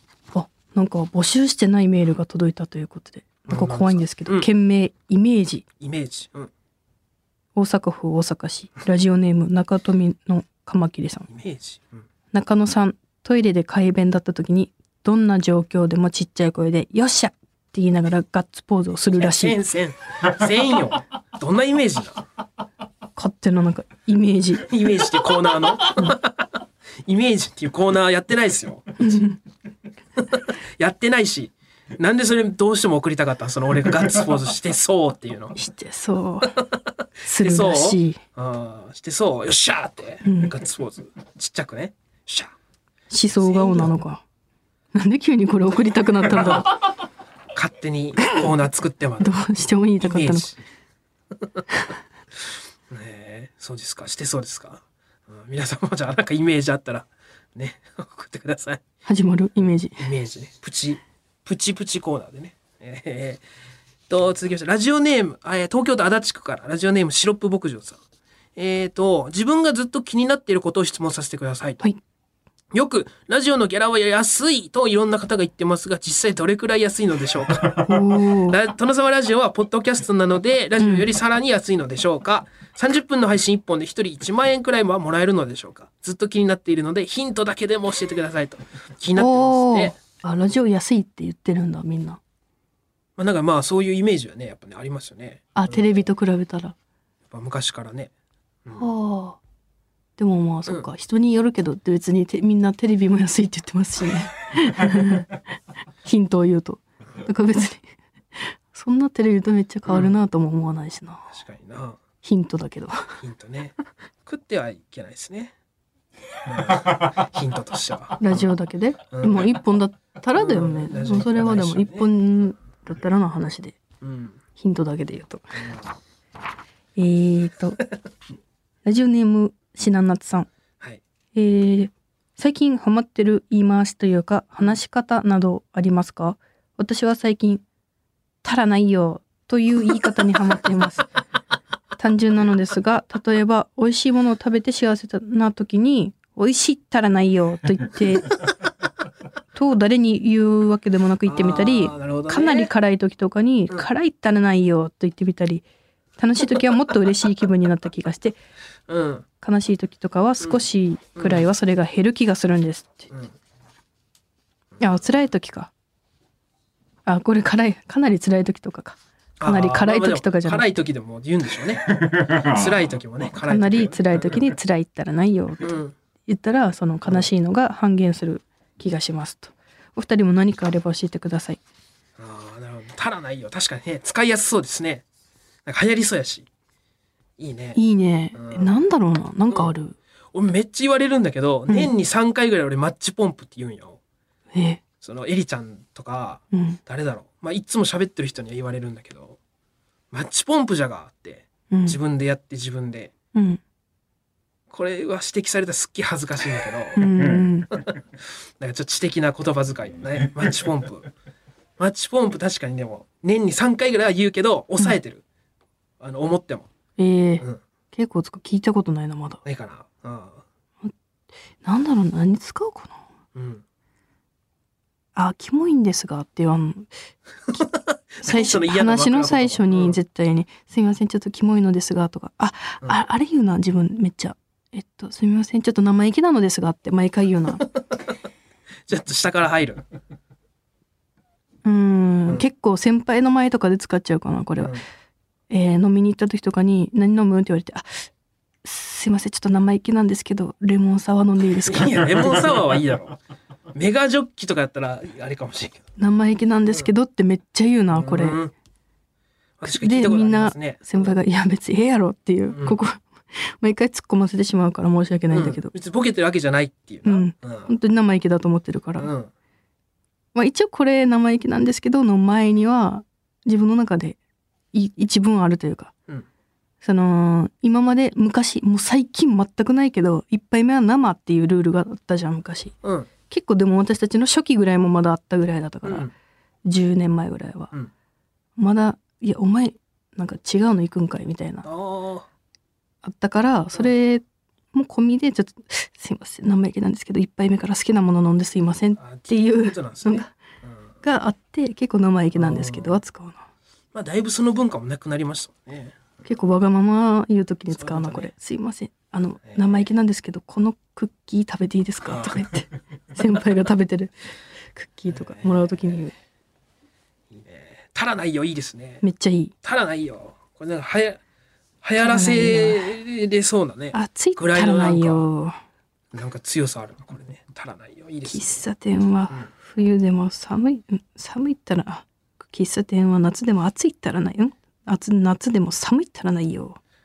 あなんか募集してないメールが届いたということでなんか怖いんですけど、うん件名イメージイメージ。うん。大阪府大阪市ラジオネーム中富のカマキリさんイメージ。うん。中野さんトイレで快便だった時にどんな状況でもちっちゃい声で「よっしゃ!」って言いながらガッツポーズをするらしせいんせん。せんよ。どんなイメージだ勝手ななんかイメージイメー ジってコーナーの。イメージっていうコーナーやってないですよ。 やってないしなんでそれどうしても送りたかったのその俺がガッツポーズしてそうっていうのして そう。するらしい。あーしてそうよっしゃーって、ガッツポーズちっちゃくねよっしゃー思想顔なのか。なんで急にこれ送りたくなったん だ。勝手にコーナー作ってますどうしても言いたかっイメーたのジ か。ねえそうですかしてそうですか、うん皆さんもじゃあなんかイメージあったらね 送ってください始まるイメージ。イメージねプチプチプチコーナーでねえー、と続きましてラジオネーム、えー東京都足立区からラジオネームシロップ牧場さんえー、と自分がずっと気になっていることを質問させてくださいと、はいよくラジオのギャラは安いといろんな方が言ってますが実際どれくらい安いのでしょうか おお。ラ殿様ラジオはポッドキャストなのでラジオよりさらに安いのでしょうか、30分の配信1本で1人1万円くらいはもらえるのでしょうかずっと気になっているのでヒントだけでも教えてくださいと気になってまおすおね。あ、ラジオ安いって言ってるんだ、みんな。まあ、なんかまあそういうイメージはねやっぱねありますよねやっあ、テレビと比べたら。ぱ昔からねはあ。でもまあそっか、人によるけどって別にてみんなテレビも安いって言ってますしね ヒントを言うとだから別にそんなテレビとめっちゃ変わるなとも思わないしな、確かになヒントだけどヒントね食ってはいけないですね、うんヒントとしてはラジオだけで、うんでも一本だったらだよね、うんラジオだったらそれはで一緒もね一本だったらの話でうんヒントだけで言うと、えーとラジオネームしななつさんはいえー最近ハマってる言い回しというか話し方などありますか私は最近「足らないよ」という言い方にハマって います単純なのですが例えば美味しいものを食べて幸せな時に「美味しい足らないよ」と 言ってと誰に言うわけでもなく言ってみたりあーなるほどねかなり辛い時とかに「辛い足らないよ」と言ってみたり楽しい時はもっと嬉しい気分になった気がしてうん悲しい時とかは少しくらいはそれが減る気がするんですって言って、あ辛い時かあこれ辛いかなり辛い時とかかかなり辛い時とかじゃあーまあまあでも辛ないい時でも言うんでしょうね辛い時もね辛かい時なり辛い時に辛いったらないようとん言ったらその悲しいのが半減する気がしますとお二人も何かあれば教えてくださいああ、なるほど。足らないよ。確かにね、使いやすそうですね。なんか流行りそうやし。いいね。いいねえなんだろうななんかある俺めっちゃ言われるんだけど、年に3回ぐらい俺マッチポンプって言うんよ。えそのエリちゃんとか、うん誰だろう。まあ、いつも喋ってる人には言われるんだけど、マッチポンプじゃがって、うん自分でやって自分で。うんこれは指摘されたらすっげえ恥ずかしいんだけ ど、うんうんなんかちょっと知的な言葉遣い。ね、マッチポンプ。マッチポンプ確かにでも、年に3回ぐらいは言うけど、抑えてる。あの、思っても。ええうん結構つか聞いたことないなまだないかな。なんだろうな何使うかなうん。うん。あ、キモいんですがって言 わん。き最そ初の嫌な話の最初枕言葉うにん絶対に「すみませんちょっとキモいのですが」とかあうんああれ言うな自分めっちゃ「えっとすみませんちょっと生意気なのですが」って毎回言 うなちょっと下から入る。うーん結構先輩の前とかで使っちゃうかなこれは、うんえー飲みに行った時とかに「何飲む?」って言われて「あすいませんちょっと生意気なんですけどレモンサワー飲んでいいですか?い」や、レモンサワーはいいだろ。メガジョッキとかやったら、あれかもしれんけど。 「生意気なんですけど」ってめっちゃ言うなこれ。うん確かに聞いでたことみありんまなすね。先輩が「いや別にええやろ」っていう、うんここ毎回突っ込ませてしまうから申し訳ないんだけうどん、別にボケてるわけじゃないっていううな。ん本当に生意気だと思ってるから、うんうんまあ、一応これ生意気なんですけどの前には自分の中でい一文あるというか、うんその今まで昔もう最近全くないけど一杯目は生っていうルールがあったじゃん昔うん。結構でも私たちの初期ぐらいもまだあったぐらいだったうから、ん。 10年前ぐらいは、うんまだいやお前なんか違うの行くんかいみたいなあーあったからそれも込みでちょっと「すいません生意気なんですけど一杯目から好きなもの飲んですいません」っあ。っていうことなんですのねが。があって結構生意気なんですけどは使うなまあ、だいぶその文化もなくなりましたもんね。結構わがまま言う時に使うそういうなこことねれ「すいませんあのえー生意気なんですけどこのクッキー食べていいですあーか?」とか言って先輩が食べてるクッキーとかもらう時に言う足らないよ、いいですね。めっちゃいい足らないよ。これなんかはや、流行らせれそうなね。あついぐたらいらのななんいかよなんか強さあるな、これね。足らないよ、いいですね。喫茶店は冬でも寒い、うん寒いったら、あ喫茶店は夏でも暑いったらない、うん暑夏でも寒いったらないよ。